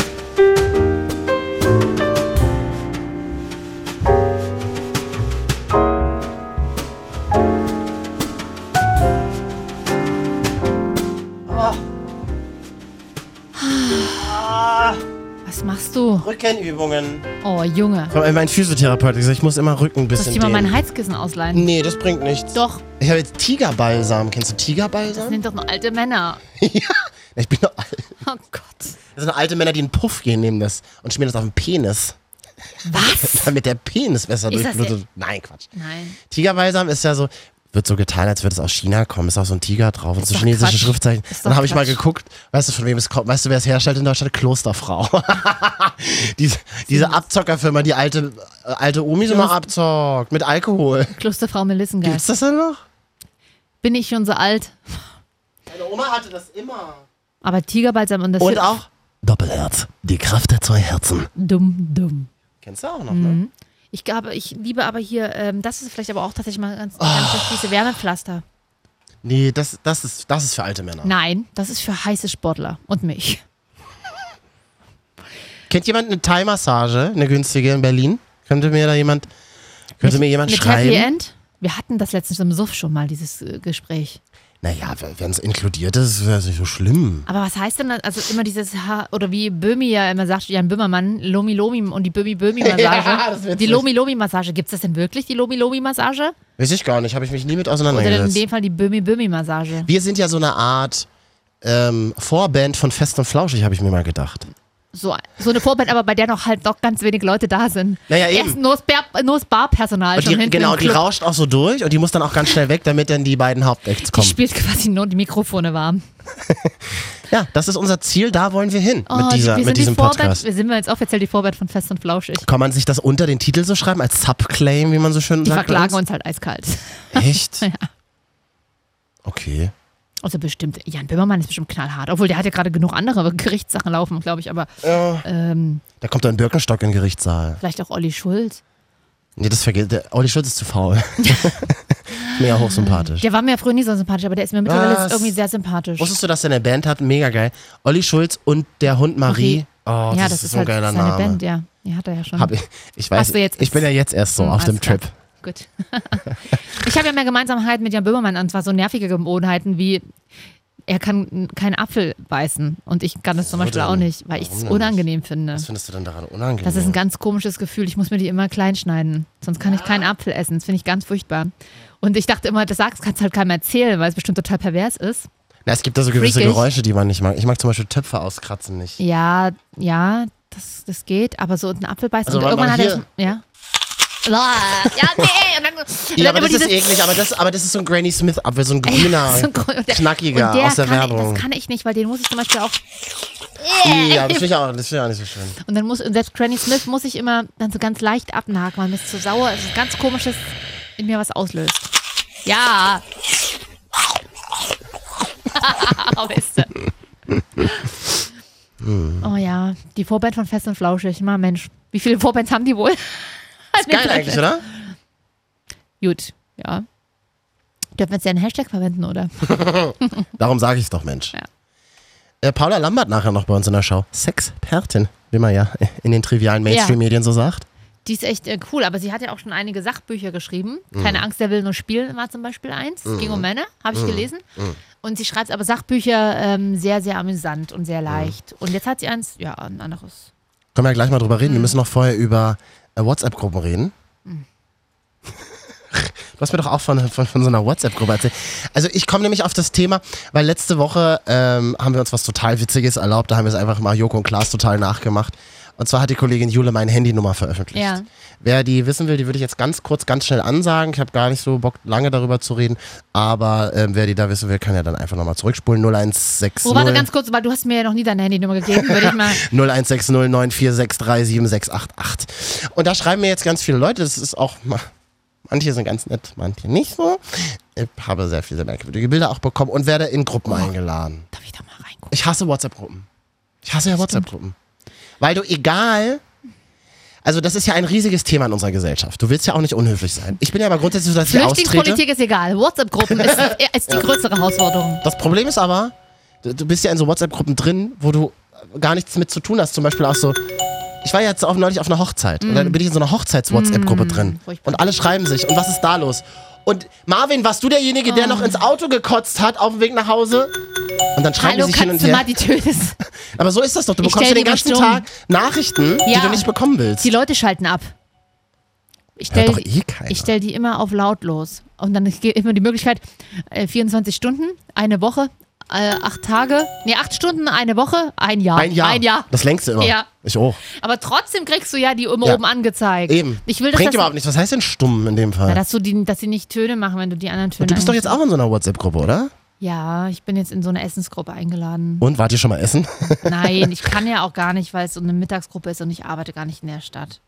Rückenübungen. Oh, Junge. Mein Physiotherapeut hat gesagt, ich muss immer Rücken ein Lass bisschen dir mal mein dehnen. Heizkissen ausleihen. Nee, das bringt nichts. Doch, Ich habe jetzt Tigerbalsam. Kennst du das Tigerbalsam? sind doch nur alte Männer. ja. Ich bin doch alt. Oh Gott. Das sind alte Männer, die einen Puff gehen, nehmen das und schmieren das auf den Penis. Was? Damit der Penis besser Ist das durchblutet. Nein, Quatsch. Nein. Tigerbalsam ist ja so, wird so getan, als würde es aus China kommen. Ist auch so ein Tiger drauf und so doch chinesische Quatsch. Schriftzeichen. Ist doch Dann habe ich mal Quatsch. geguckt, weißt du, von wem es kommt? Weißt du, wer es herstellt in Deutschland? Klosterfrau. diese, diese Abzockerfirma, die alte, äh, alte Omis immer abzockt. Mit Alkohol. Klosterfrau Melissengeist. Gibt's das denn noch? Bin ich schon so alt? Meine Oma hatte das immer. Aber Tigerbalsam und das Und Schiff- auch Doppelherz. Die Kraft der zwei Herzen. Dumm, dumm. Kennst du auch noch, ne? Mhm. Ich, glaube, ich liebe aber hier, ähm, das ist vielleicht aber auch tatsächlich mal ganz, ganz Oh. schlecht, diese Wärmepflaster. Nee, das, das, ist, das ist für alte Männer. Nein, das ist für heiße Sportler und mich. Kennt jemand eine Thai-Massage, eine günstige in Berlin? Könnte mir da jemand, könnte mir jemand Mit schreiben? Happy End? Wir hatten das letztens im Suff schon mal, dieses äh, Gespräch. Naja, wenn es inkludiert ist, wäre es nicht so schlimm. Aber was heißt denn, das? also immer dieses Haar, oder wie Böhmi ja immer sagt, Jan Böhmermann, Lomi Lomi und die Böhmi Böhmi Massage. Ja, das ist die witzig. Lomi Lomi Massage, gibt es das denn wirklich, die Lomi Lomi Massage? Weiß ich gar nicht, habe ich mich nie mit Oder in auseinandergesetzt. dem Fall die Böhmi Böhmi Massage. Wir sind ja so eine Art ähm, Vorband von Fest und Flauschig, habe ich mir mal gedacht. So, so eine Vorband, aber bei der noch halt doch ganz wenig Leute da sind. Naja, eben. Erst nur das Bar- nur das Barpersonal Und schon die, hinten genau, Also im die Club. rauscht auch so durch und die muss dann auch ganz schnell weg, damit dann die beiden Hauptacts Die kommen. spielt quasi nur die Mikrofone warm. Ja, das ist unser Ziel, da wollen wir hin mit, dieser, Oh, wir mit sind diesem die Vorband, Podcast. wir sind jetzt offiziell die Vorband von Fest und Flauschig. Kann man sich das unter den Titel so schreiben, als Subclaim, wie man so schön Die sagt? bei verklagen uns halt eiskalt. Echt? Ja. Okay. Also bestimmt, Jan Böhmermann ist bestimmt knallhart. Obwohl, der hat ja gerade genug andere Gerichtssachen laufen, glaube ich. Aber ähm, Da kommt dann Birkenstock in den Gerichtssaal. vielleicht auch Olli Schulz. Nee, das vergeht. der- Olli Schulz ist zu faul. Mega hochsympathisch. Der war mir ja früher nie so sympathisch, aber der ist mir mittlerweile Was? irgendwie sehr sympathisch. Wusstest du, dass er eine Band hat? Mega geil. Olli Schulz und der Hund Marie. Oh, ja, das, ist, so ein halt geiler seine Name. Band, ja. Die hat er ja schon. Hab ich, ich weiß, Hast du jetzt- ich bin ja jetzt erst so Hm, auf dem alles klar. Trip. Gut. ich habe ja mehr Gemeinsamkeiten mit Jan Böhmermann und zwar so nervige Gewohnheiten wie er kann keinen Apfel beißen und ich kann das zum Wieso Beispiel denn? auch nicht, weil ich Warum es denn unangenehm finde. Was findest du denn daran unangenehm? Das ist ein ganz komisches Gefühl. Ich muss mir die immer klein schneiden. Sonst kann ich keinen Apfel essen. Das finde ich ganz furchtbar. Und ich dachte immer, das sagst, kannst halt keinem erzählen, weil es bestimmt total pervers ist. Na, es gibt da so gewisse freakig. Geräusche, die man nicht mag. Ich mag zum Beispiel Töpfe auskratzen nicht. Ja, ja, das, das geht. Aber so einen Apfel beißen. Also und warte irgendwann mal, hat er. Ja. Ja, nee. Und dann, Ja, und dann aber immer das ist dieses- eklig, aber das, aber das ist so ein Granny Smith-Apfel, so ein grüner, so ein Grün- und der- knackiger und der aus der kann, Werbung. Das kann ich nicht, weil den muss ich zum Beispiel auch. ja, das finde ich, auch- das find ich auch nicht so schön. Und dann muss, und selbst Granny Smith muss ich immer dann so ganz leicht abnagen, weil mir ist zu sauer. Es ist ein ganz komisches, in mir was auslöst. Ja. Weißt du. oh ja, die Vorband von Fest und Flauschig. Mal Mensch, wie viele Vorbands haben die wohl? Ist Geil eigentlich, oder? Gut, ja. Dürfen wir jetzt ja einen Hashtag verwenden, oder? Darum sage ich es doch, Mensch. Ja. Äh, Paula Lambert nachher noch bei uns in der Show. Sexpertin, wie man ja in den trivialen Mainstream-Medien so sagt. Die ist echt äh, cool, aber sie hat ja auch schon einige Sachbücher geschrieben. Mhm. Keine Angst, der will nur spielen war zum Beispiel eins. Es ging um Männer, habe ich gelesen. Mhm. Und sie schreibt aber Sachbücher ähm, sehr, sehr amüsant und Mhm. sehr leicht. Und jetzt hat sie eins, ja, ein anderes. Können wir ja gleich mal drüber Mhm. reden. Wir müssen noch vorher über äh, WhatsApp-Gruppen reden. Du hast mir doch auch von, von, von so einer WhatsApp-Gruppe erzählt. Also ich komme nämlich auf das Thema, weil letzte Woche ähm, haben wir uns was total Witziges erlaubt. Da haben wir es einfach mal Joko und Klaas total nachgemacht. Und zwar hat die Kollegin Jule meine Handynummer veröffentlicht. Ja. Wer die wissen will, die würde ich jetzt ganz kurz, ganz schnell ansagen. Ich habe gar nicht so Bock, lange darüber zu reden. Aber ähm, wer die da wissen will, kann ja dann einfach nochmal zurückspulen. 0160. Oh, warte ganz kurz, weil du hast mir ja noch nie deine Handynummer gegeben, würde ich mal. 016094637688. Und da schreiben mir jetzt ganz viele Leute, das ist auch ma- manche sind ganz nett, manche nicht so. Ich habe sehr viele merkwürdige Bilder auch bekommen und werde in Gruppen eingeladen. Darf ich da mal reingucken? Oh. Ich hasse WhatsApp-Gruppen. Ich hasse ja WhatsApp-Gruppen. Weil du egal. Also, das ist ja ein riesiges Thema in unserer Gesellschaft. Du willst ja auch nicht unhöflich sein. Ich bin ja aber grundsätzlich so, dass ich austrete. Flüchtlingspolitik ist egal. WhatsApp-Gruppen ist, ist die größere Herausforderung. Das Problem ist aber, du, du bist ja in so WhatsApp-Gruppen drin, wo du gar nichts mit zu tun hast. Zum Beispiel auch so. Ich war jetzt auch neulich auf einer Hochzeit und dann bin ich in so einer Hochzeits-WhatsApp-Gruppe drin. Mm. furchtbar. Und alle schreiben sich. Und was ist Oh. da los? Und Marvin, warst du derjenige, der noch ins Auto gekotzt hat auf dem Weg nach Hause? Und dann schreiben Hallo, die sich hin und kannst du mal her. die Tönes? Aber so ist das doch. Du Ich bekommst ja den stell die ganzen nicht um. Tag Nachrichten, die Ja. du nicht bekommen willst. Die Leute schalten ab. Ich Hört stelle doch eh keiner. ich stell die immer auf lautlos. Und dann ist ge- immer die Möglichkeit, äh, 24 Stunden, eine Woche, äh, acht Tage, nee, acht Stunden, eine Woche, ein Jahr. ein Jahr. Ein Jahr. Das längste immer. Ja. Ich auch. Aber trotzdem kriegst du ja die immer Ja. oben angezeigt. Eben. Ich will, dass, Bringt das, überhaupt nichts. Was heißt denn stumm in dem Fall? Na, dass, du die, dass sie nicht Töne machen, wenn du die anderen Töne Und du bist doch jetzt auch in so einer WhatsApp-Gruppe, oder? Ja, ich bin jetzt in so eine Essensgruppe eingeladen. Und wart ihr schon mal essen? Nein, ich kann ja auch gar nicht, weil es so eine Mittagsgruppe ist und ich arbeite gar nicht in der Stadt.